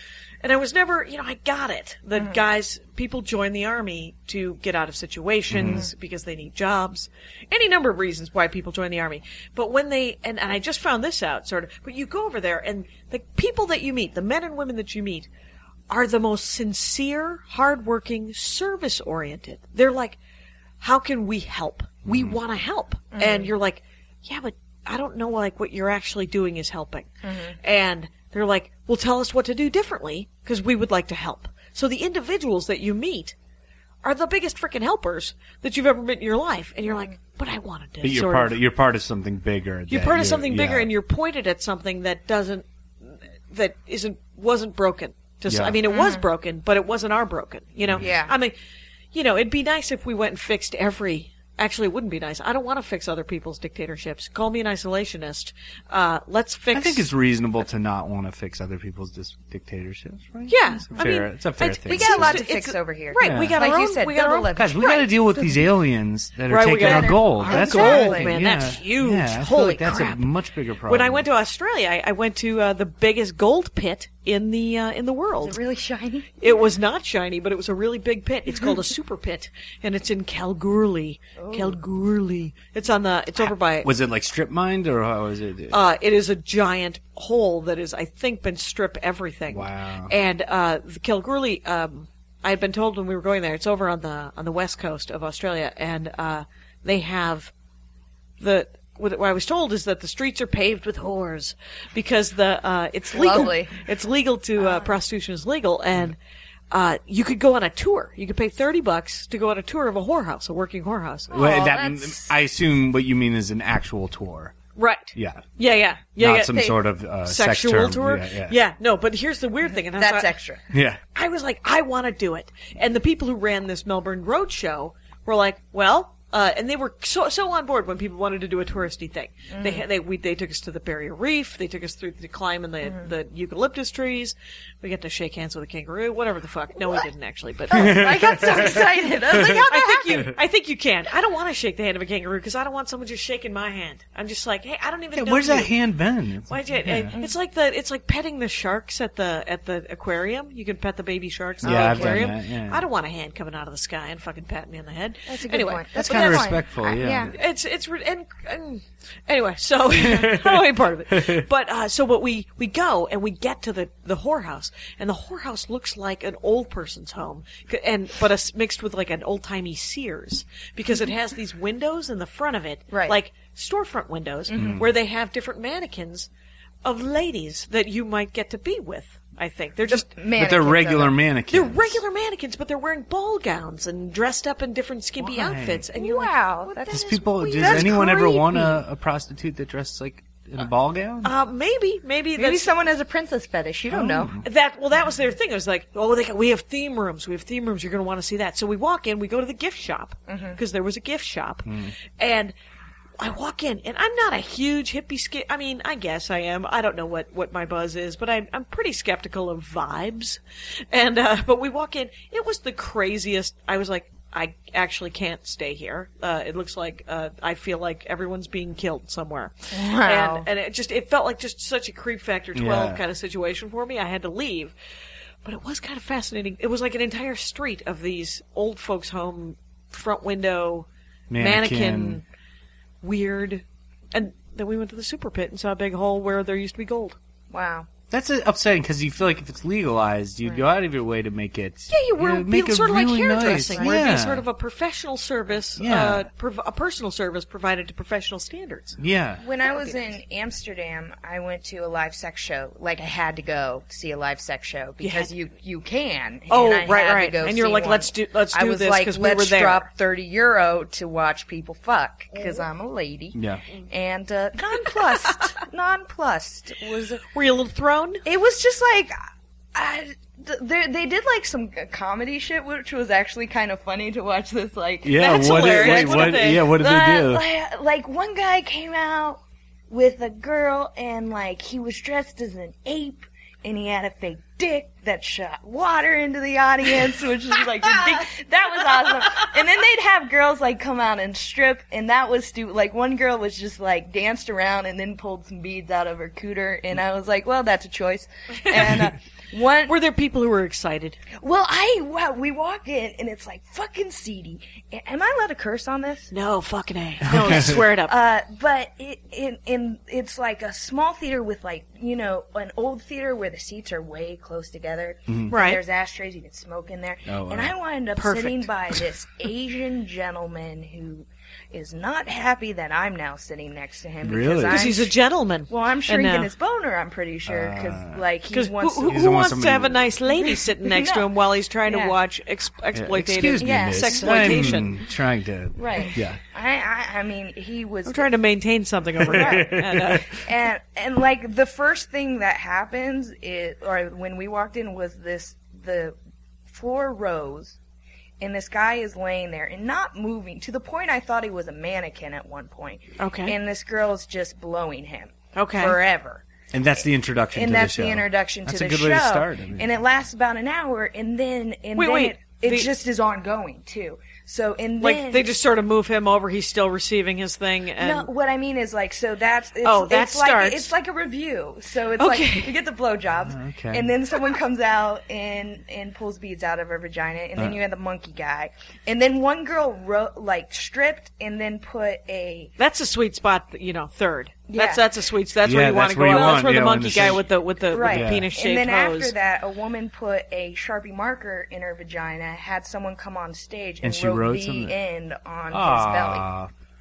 and I was never you know I got it. The Mm. guys, people join the army to get out of situations Mm-hmm. because they need jobs. Any number of reasons why people join the army, but when they and, and I just found this out sort of. But you go over there, and the people that you meet, the men and women that you meet. Are the most sincere, hardworking, service oriented. They're like, how can we help? We want to help. And you're like, yeah, but I don't know like what you're actually doing is helping. And they're like, well, tell us what to do differently because we would like to help. So the individuals that you meet are the biggest freaking helpers that you've ever met in your life. And you're like, but I wanted to. But you're sort part of- of, you're part of something bigger. you're that part of something bigger yeah. and you're pointed at something that doesn't that isn't wasn't broken to s Yeah. i mean it was broken but it wasn't our broken you know Mm-hmm. Yeah. i mean you know it'd be nice if we went and fixed every actually it wouldn't be nice i don't want to fix other people's dictatorships call me an isolationist uh let's fix I think it's reasonable to not want to fix other people's dis- dictatorships, right? yeah it's a I fair, mean, it's a fair it- thing. we got a lot to it's- fix over here. right we Yeah. got like our you own- said, we got build our a own- levee. Guys, we got to deal with these aliens that are Right, we taking our gotta- gold. our That's gold, the thing. man, Yeah. that's huge. Yeah, I feel Holy like that's crap. a much bigger problem. when I went to Australia, I, I went to uh, the biggest gold pit in the uh, in the world. really shiny. It was not shiny, but it was a really big pit. It's called a super pit, and it's in Kalgoorlie. Kalgoorlie. It's on the. It's over by. was it like strip mined or how was it? uh, it is a giant hole that is, I think, been strip everything. Wow. And uh, the Kalgoorlie. Um, I had been told when we were going there. It's over on the on the west coast of Australia, and uh, they have the. What what I was told is that the streets are paved with whores because the uh, it's legal. Lovely. It's legal to uh, prostitution is legal, and uh, you could go on a tour. You could pay thirty bucks to go on a tour of a whorehouse, a working whorehouse. Well, Oh, that, that's- I assume what you mean is an actual tour. Right. Yeah. Yeah. Yeah. Yeah. Not yeah. some They- sort of uh, sex sexual term. tour. Yeah, yeah. No, but here's the weird thing, and I That's thought- extra. Yeah. I was like, I want to do it. And the people who ran this Melbourne Road Show were like, well, Uh, and they were so so on board when people wanted to do a touristy thing. They Mm. had- they we, they took us to the barrier reef. They took us through the climb in the, Mm-hmm. the eucalyptus trees. We got to shake hands with a kangaroo. Whatever the fuck. No, we didn't actually. But uh, I got so excited. I was like, "Oh, how the I heck? think you I think you can. I don't want to shake the hand of a kangaroo because I don't want someone just shaking my hand. I'm just like, hey, I don't even. know Where's you. that hand been? It's Why like, do you, yeah. It's like the it's like petting the sharks at the at the aquarium. You can pet the baby sharks at Yeah, the I've done aquarium. that, I yeah. don't want a hand coming out of the sky and fucking patting me on the head. That's a good anyway, point. That's But kind of that's fine. respectful. I- yeah. yeah. it's it's re- and, and anyway, so I don't want any part of it. But uh, so what we we go and we get to the the whorehouse, and the whorehouse looks like an old person's home, c- and but it's mixed with like an old timey Sears because it has these windows in the front of it, Right. Mm-hmm. Like storefront windows where they have different mannequins of ladies that you might get to be with. I think they're just Man, But they're regular they're mannequins. regular mannequins, but they're wearing ball gowns and dressed up in different skimpy Why? outfits, and you're like, Wow, what that's the Does is people? weird. Does That's anyone ever want creepy. a, a prostitute that dresses like in a ball gown? Uh, maybe, maybe, Maybe that's someone has a princess fetish. You don't Oh. know. that. Well, that was their thing. It was like, oh, they got, we have theme rooms. We have theme rooms. You're going to want to see that. So we walk in. We go to the gift shop because there was a gift shop, and I walk in, and I'm not a huge hippie. Sk- I mean, I guess I am. I don't know what what my buzz is, but I'm I'm pretty skeptical of vibes, and uh, but we walk in. It was the craziest. I was like. I actually can't stay here. Uh, it looks like uh, I feel like everyone's being killed somewhere, Wow. and, and it just it felt like just such a creep factor twelve Yeah. kind of situation for me. I had to leave, but it was kind of fascinating. It was like an entire street of these old folks' home front window mannequin, Mannequin. weird, and then we went to the super pit and saw a big hole where there used to be gold. Wow. That's uh, upsetting because you feel like if it's legalized, you'd go out of your way to make it. Yeah, you were make it sort of really like hairdressing, Nice. where it'd yeah. be sort of a professional service, uh, Yeah. prov- a personal service provided to professional standards. yeah. When I was in Amsterdam, I went to a live sex show. Like I had to go see a live sex show because had- you you can. Oh, and I right, had to right. go And you're see like, one. let's do- let's I do was this like, 'cause we let's were there. drop thirty euro to watch people fuck Mm-hmm. because I'm a lady. Yeah. And uh, nonplussed, nonplussed was. Were you a little thrown? It was just like. I, th- they, they did like some comedy shit, which was actually kind of funny to watch. This like Yeah. That's what? Did, hilarious. wait, What what? did they- yeah. What did Uh, they do? Like, like, one guy came out with a girl and like he was dressed as an ape and he had a fake dick that shot water into the audience, which was like ridiculous. That was awesome. And then they'd have girls like come out and strip, and that was stupid. Like one girl was just like danced around and then pulled some beads out of her cooter, and I was like, well, that's a choice. And uh, one Were there people who were excited? well, I wow, we walk in and it's like fucking seedy. A- Am I allowed to curse on this? No, fucking a. No, swear it up. Uh, but it, in, in, it's like a small theater with like, you know, an old theater where the seats are way close together. And Right. There's ashtrays, you can smoke in there. Mm-hmm. Oh, wow. And I wound up Perfect. sitting by this Asian gentleman who is not happy that I'm now sitting next to him. Really? Because 'Cause I'm, he's a gentleman. well, I'm And, shrinking uh, his boner, I'm pretty sure. Uh, Because, like, he Because who, wants who, to. He who doesn't want wants to somebody have a to- nice lady sitting next to No. him while he's trying Yeah. to watch ex- Yeah, exploitative Excuse me, Yeah. miss. sexploitation. I'm trying to. Right. Yeah. I, I, I mean, he was. I'm trying to maintain something over here. And, uh, and and like the first thing that happens is or when we walked in was this the floor rose and this guy is laying there and not moving to the point I thought he was a mannequin at one point. Okay. And this girl's just blowing him. Okay. Forever. And that's the introduction. And to that's the, the, show. introduction to that's the a good show. way to start. I mean. And it lasts about an hour and then and Wait, then wait. it, it The- just is ongoing too. So and like then they just sort of move him over. He's still receiving his thing. And no, what I mean is like so that's it's, Oh, that it's like starts- it's like a review. So it's Okay. like you get the blowjobs, Oh, Okay. and then someone comes out and and pulls beads out of her vagina, and Uh. then you have the monkey guy, and then one girl wrote like stripped and then put a that's a sweet spot. You know, third. Yeah. That's that's a sweet. That's where Yeah, you want that's to go. where you out. that's want, where the yeah, when monkey this guy is- with the with the, right, penis and shaped then hose. after that, a woman put a sharpie marker in her vagina, had someone come on stage and, And she wrote, wrote the something? end on his belly. Aw,